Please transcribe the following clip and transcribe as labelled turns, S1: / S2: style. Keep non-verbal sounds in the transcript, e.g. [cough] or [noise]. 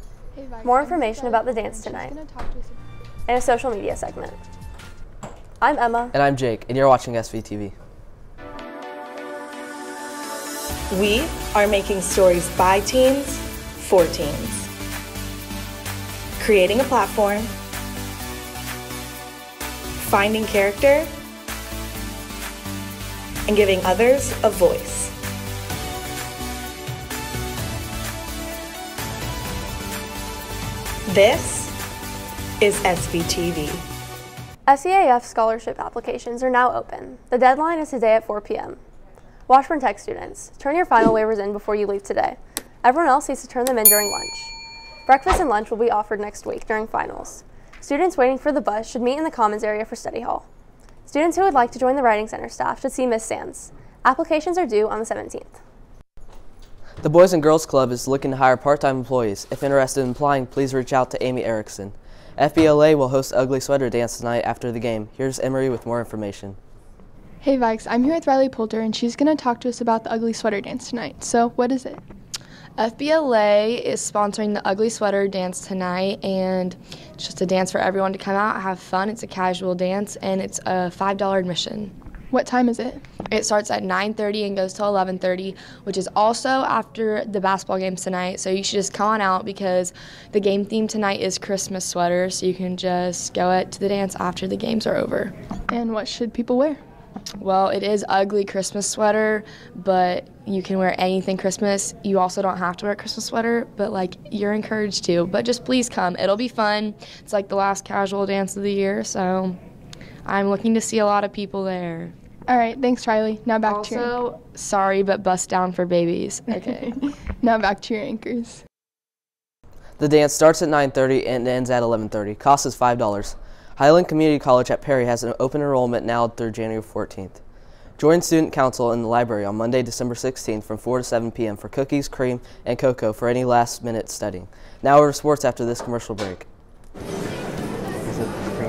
S1: Hey,
S2: More information about the dance tonight.
S1: gonna talk to us
S2: and a social media segment. I'm Emma.
S3: And I'm Jake, and you're watching SVTV.
S4: We are making stories by teens for teens. Creating a platform, finding character, and giving others a voice. This is SVTV.
S2: SEAF scholarship applications are now open. The deadline is today at 4 p.m. Washburn Tech students, turn your final waivers in before you leave today. Everyone else needs to turn them in during lunch. Breakfast and lunch will be offered next week during finals. Students waiting for the bus should meet in the commons area for study hall. Students who would like to join the Writing Center staff should see Miss Sands. Applications are due on the 17th.
S3: The Boys and Girls Club is looking to hire part-time employees. If interested in applying, please reach out to Amy Erickson. FBLA will host Ugly Sweater Dance tonight after the game. Here's Emery with more information.
S1: Hey Vikes, I'm here with Riley Poulter and she's going to talk to us about the Ugly Sweater Dance tonight. So, what is it?
S5: FBLA is sponsoring the Ugly Sweater Dance tonight, and it's just a dance for everyone to come out, have fun. It's a casual dance, and it's a $5 admission.
S1: What time is it?
S5: It starts at 9:30 and goes till 11:30, which is also after the basketball games tonight. So you should just come on out because the game theme tonight is Christmas sweaters. So you can just go out to the dance after the games are over.
S1: And what should people wear?
S5: Well, it is ugly Christmas sweater, but you can wear anything Christmas. You also don't have to wear a Christmas sweater, but like you're encouraged to. But just please come. It'll be fun. It's like the last casual dance of the year, so I'm looking to see a lot of people there.
S1: All right, thanks Riley. Now back to your
S5: Also, sorry, but bust down for babies. [laughs] Okay.
S1: now back to your anchors.
S3: The dance starts at 9:30 and ends at 11:30. Cost is $5. Highland Community College at Perry has an open enrollment now through January 14th. Join Student Council in the library on Monday, December 16th from 4 to 7 p.m. for cookies, cream, and cocoa for any last-minute studying. Now over to sports after this commercial break.